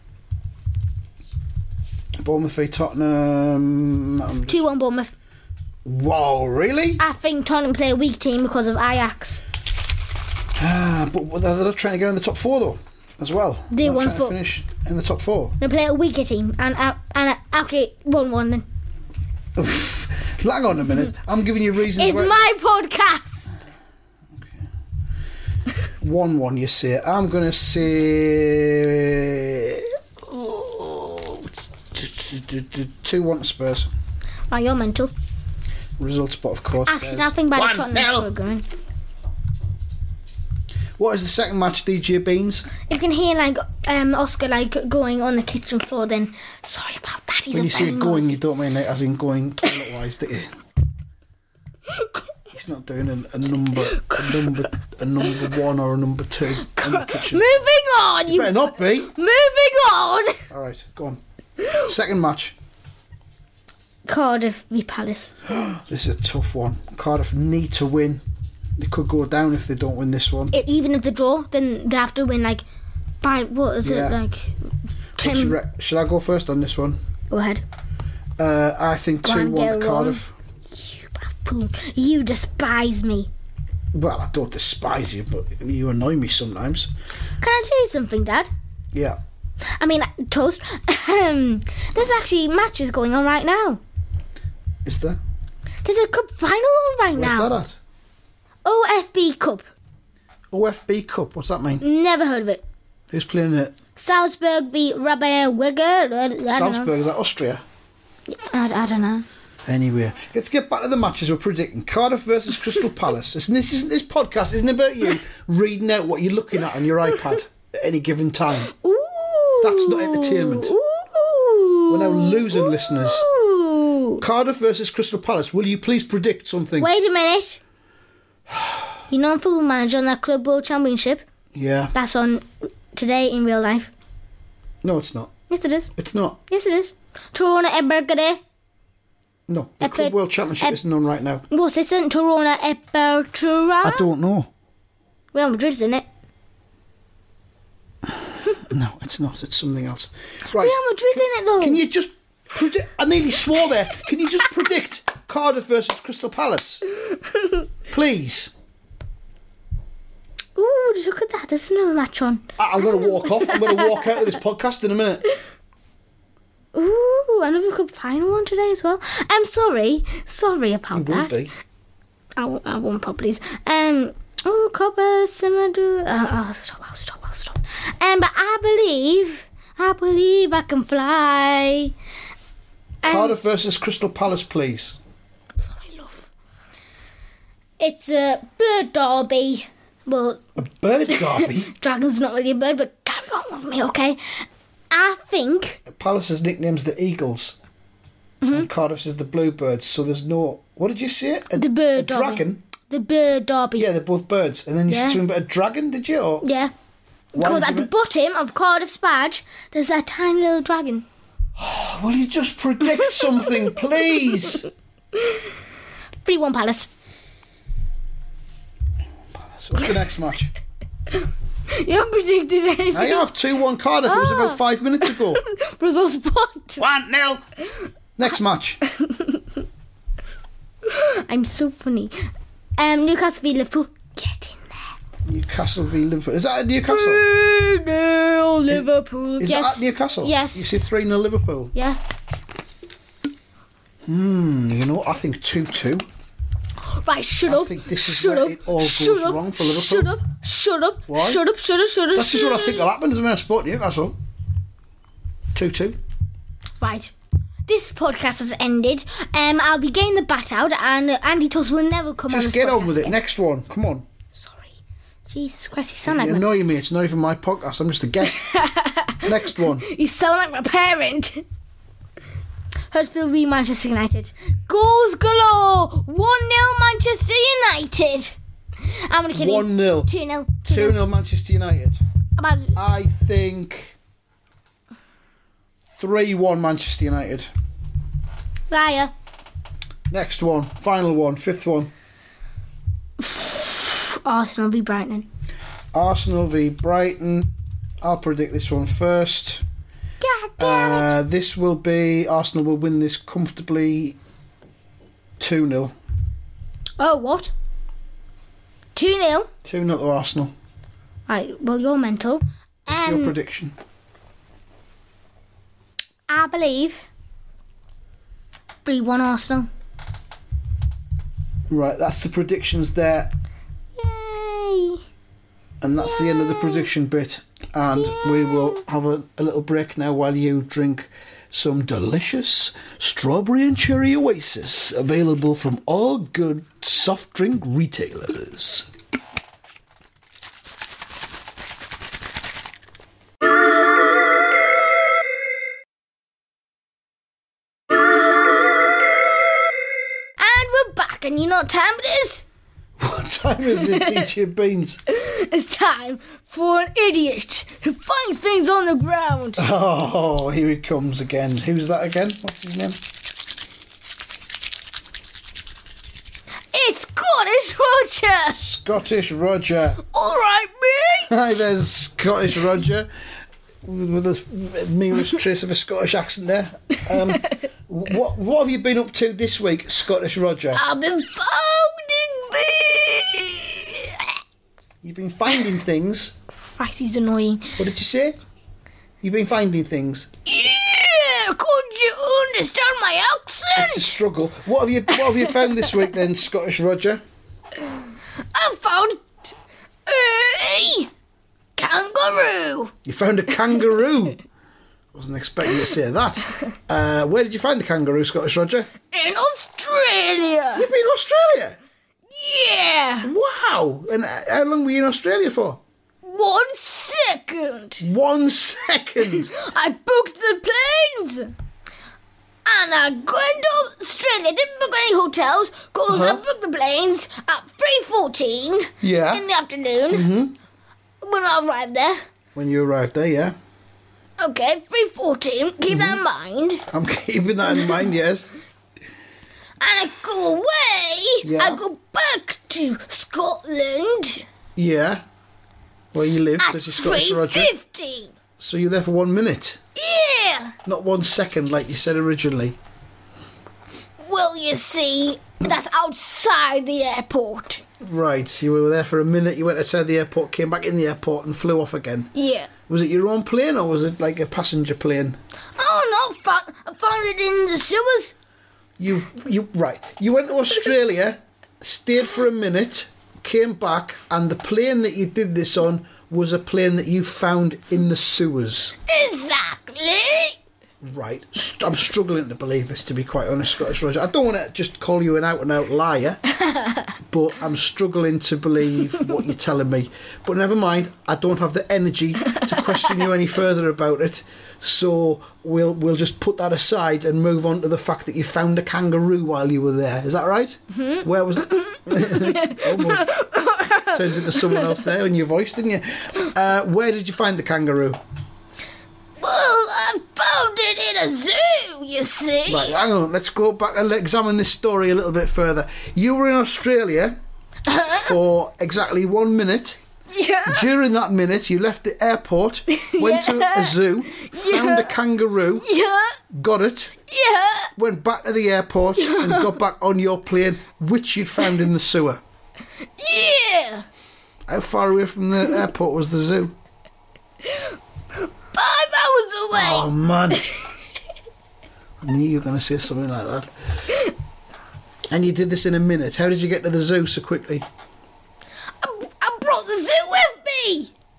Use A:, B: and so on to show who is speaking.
A: Bournemouth v Tottenham. I'm just-
B: 2 1 Bournemouth.
A: Wow, really?
B: I think Tottenham play a weak team because of Ajax.
A: Ah, but they're they're trying to get in the top four though, as well.
B: They
A: They're
B: won
A: trying to
B: four.
A: finish in the top four.
B: They play a weaker team and uh, and uh, actually 1 1 then.
A: Oof. Hang on a minute. I'm giving you reasons.
B: It's
A: why-
B: my podcast!
A: one one you say i'm gonna say two one spurs
B: Right, you're mental.
A: Results, but of course.
B: Actually,
A: says-
B: nothing bad
C: One
B: at Tottenham
C: nil.
B: scored a goal.
A: What is the second match, DJ Beans?
B: You can hear like um, Oscar like going on the kitchen floor. Then sorry about that. He's
A: When
B: a
A: you say
B: very
A: going, you
B: noisy-
A: don't mean it as in going toilet wise, do you? He's not doing a, a number, a number, a number one or a number two in the kitchen.
B: Moving on. You
A: Better not be.
B: moving on.
A: All right, go on. Second match.
B: Cardiff v Palace.
A: This is a tough one. Cardiff need to win. They could go down if they don't win this one.
B: If even if they draw, then they have to win like by what is
A: Yeah.
B: it like?
A: What do you
B: Ten.
A: rec- Should I go first on this one?
B: Go ahead.
A: Uh, I think
B: Go on,
A: two one
B: go on.
A: Cardiff.
B: You buffoon. You despise me.
A: Well, I don't despise you, but you annoy me sometimes.
B: Can I tell you something, Dad?
A: Yeah.
B: I mean, toast. Um, there's actually matches going on right now.
A: Is there?
B: There's a cup final on right
A: Where's
B: now.
A: that at?
B: OFB Cup.
A: OFB Cup. What's that mean?
B: Never heard of it.
A: Who's playing it?
B: Salzburg v Rabia Wigger. I don't know.
A: Salzburg. Is that Austria?
B: I, I don't know.
A: Anyway, let's get back to the matches we're predicting. Cardiff versus Crystal Palace. Listen, this isn't this podcast isn't about you reading out what you're looking at on your iPad at any given time.
B: Ooh.
A: That's not entertainment.
B: Ooh.
A: We're now losing listeners.
B: Ooh.
A: Cardiff versus Crystal Palace. Will you please predict something?
B: Wait a minute. You know, I'm football manager on that Club World Championship.
A: Yeah.
B: That's on today in real life.
A: No, it's not.
B: Yes, it is.
A: It's not.
B: Yes, it is. Toronto Ebergade.
A: No. The
B: Ep-
A: Club World Championship
B: Ep-
A: isn't on right now.
B: What's it? in? Toronto
A: I
B: Ebertura.
A: don't know.
B: Real Madrid's in it.
A: No, it's not. It's something else. Right.
B: Real Madrid's in it though.
A: Can you just predict? I nearly swore there. Can you just predict Cardiff versus Crystal Palace? Please.
B: Ooh, just look at that. There's another match on.
A: I- I'm going to walk off. I'm going to walk out of this podcast in a minute.
B: Ooh, another cup final one today as well. I'm sorry, sorry about
A: It
B: that.
A: won't be.
B: I won't, I won't probably. Um, oh, copper, simadu. Uh, oh, stop, I'll stop, I'll stop. Um, but I believe, I believe I can fly. Um,
A: Cardiff versus Crystal Palace, please.
B: sorry, love. It's a bird derby. Well,
A: A bird derby.
B: dragon's not really a bird, but carry on with me, okay? I think
A: Palace's nickname's the Eagles,
B: Mm-hmm.
A: and Cardiff's is the Bluebirds. So there's no. What did you say? A,
B: The bird
A: a
B: derby.
A: dragon.
B: the bird derby.
A: Yeah, they're both birds. And then you
B: Yeah.
A: said something about a dragon, did you? Or
B: Yeah.
A: why
B: Because
A: did
B: at
A: you
B: the bottom of Cardiff's badge, there's that tiny little dragon.
A: ma- Will you just predict something, please?
B: 3 1 Palace.
A: So what's the next match?
B: You haven't predicted anything.
A: I have 2 1 Cardiff. It was
B: Ah.
A: about five minutes ago.
B: Brazil spot.
C: One nil.
A: Next match.
B: I'm so funny. Um, Newcastle v Liverpool. Get in
A: Newcastle v Liverpool. Is that at Newcastle?
B: there. 3 0 Liverpool.
A: Is
B: Mm, yes.
A: that at Newcastle?
B: Yes.
A: You see 3 0 Liverpool.
B: yeah.
A: Hmm, you know, what? I think 2 2.
B: Right, shut
A: I
B: up.
A: think this is
B: shut
A: where
B: up.
A: it all goes
B: shut up.
A: wrong for Liverpool.
B: shut up. Shut up.
A: Why?
B: Shut up. Shut up. Shut up.
A: That's just
B: shut
A: what I
B: up.
A: think will happen, isn't it? I sport Newcastle. 2 2.
B: Right. This podcast has ended. Um, I'll be getting the bat out, and Andy Toss will never come on
A: Just
B: this
A: get on
B: podcast
A: with it.
B: again.
A: Next one. Come on.
B: Sorry. Jesus Christ, you sound like
A: You
B: my,
A: annoy me. It's not even my podcast. I'm just a guest. Next one.
B: you sound like my parent. Huddersfield v Manchester United. Goals galore! 1 0 Manchester United! I'm gonna kill
A: 1
B: you.
A: 0.
B: 2 0.
A: 2
B: 2 0.
A: 0 Manchester United.
B: About
A: I think 3 1 Manchester United.
B: liar.
A: Next one. Final one. Fifth one.
B: Arsenal v Brighton.
A: Arsenal v Brighton. I'll predict this one first.
B: God damn it!
A: Uh, this will be Arsenal will win this comfortably 2 0.
B: Oh, what? 2 0.
A: 2 0 to Arsenal.
B: Right, well, you're mental.
A: What's your
B: Um,
A: prediction?
B: I believe 3 1 Arsenal.
A: Right, that's the predictions there,
B: Yay!
A: and that's the end of the prediction bit. and we will have a, a little break now while you drink some delicious strawberry and cherry oasis available from all good soft drink retailers.
B: And we're back, and you know what time it is?
A: What time is it, DJ Beans?
B: It's time for an idiot who finds things on the ground.
A: Oh, here he comes again. Who's that again? What's his name?
B: It's Scottish Roger.
A: Scottish Roger.
B: All right, me.
A: Hi, there's Scottish Roger with the merest trace of a Scottish accent there. Um, what what have you been up to this week, Scottish Roger?
B: I've been finding me.
A: You've been finding things.
B: Christ, he's annoying.
A: What did you say? You've been finding things.
B: Yeah, could you understand my
A: It's a
B: accent?
A: struggle. What have you What have you found this week then, Scottish Roger?
B: I found a kangaroo.
A: You found a kangaroo. Wasn't expecting you to say that. Uh, where did you find the kangaroo, Scottish Roger?
B: in Australia.
A: You've been in Australia.
B: Yeah,
A: Wow! And uh, how long were you in Australia for?
B: one second.
A: One second.
B: I booked the planes and I went to Australia. Didn't book any hotels because
A: Uh-huh.
B: I booked the planes at three fourteen
A: Yeah. Mm-hmm.
B: in the afternoon when I arrived there.
A: When you arrived there, yeah.
B: Okay, three fourteen. Keep that in mind.
A: I'm keeping that in mind, yes.
B: And I go away.
A: Yeah.
B: I go back to Scotland
A: Yeah. Where you live,
B: at
A: this is Scottish
B: three
A: Roger.
B: fifty.
A: So you're there for one minute,
B: Yeah.
A: not one second, like you said originally.
B: Well, you see, that's outside the airport.
A: Right, so you were there for a minute, you went outside the airport, came back in the airport, and flew off again.
B: Yeah.
A: Was it your own plane or was it like a passenger plane?
B: Oh no, found, I found it in the sewers.
A: You, you, right. You went to Australia, stayed for a minute, came back, and the plane that you did this on was a plane that you found in the sewers.
B: Exactly.
A: Right. St- I'm struggling to believe this, to be quite honest, Scottish Roger. I don't want to just call you an out and out liar, but I'm struggling to believe what you're telling me. But never mind, I don't have the energy to question you any further about it. So we'll we'll just put that aside and move on to the fact that you found a kangaroo while you were there. Is that right? Where was it? Almost turned into someone else there in your voice, didn't you? Uh, where did you find the kangaroo?
B: Well, I found it in a zoo, you see.
A: Right, hang on. Let's go back and examine this story a little bit further. You were in Australia for exactly one minute.
B: Yeah.
A: During that minute, you left the airport, went to a zoo, found a kangaroo,
B: Yeah.
A: got it,
B: Yeah.
A: went back to the airport, and got back on your plane, which you'd found in the sewer.
B: Yeah.
A: How far away from the airport was the zoo?
B: Five hours away.
A: Oh, man. I knew you were going to say something like that. And you did this in a minute. How did you get to the zoo so quickly?
B: I,
A: Oh.
B: I brought the zoo with me.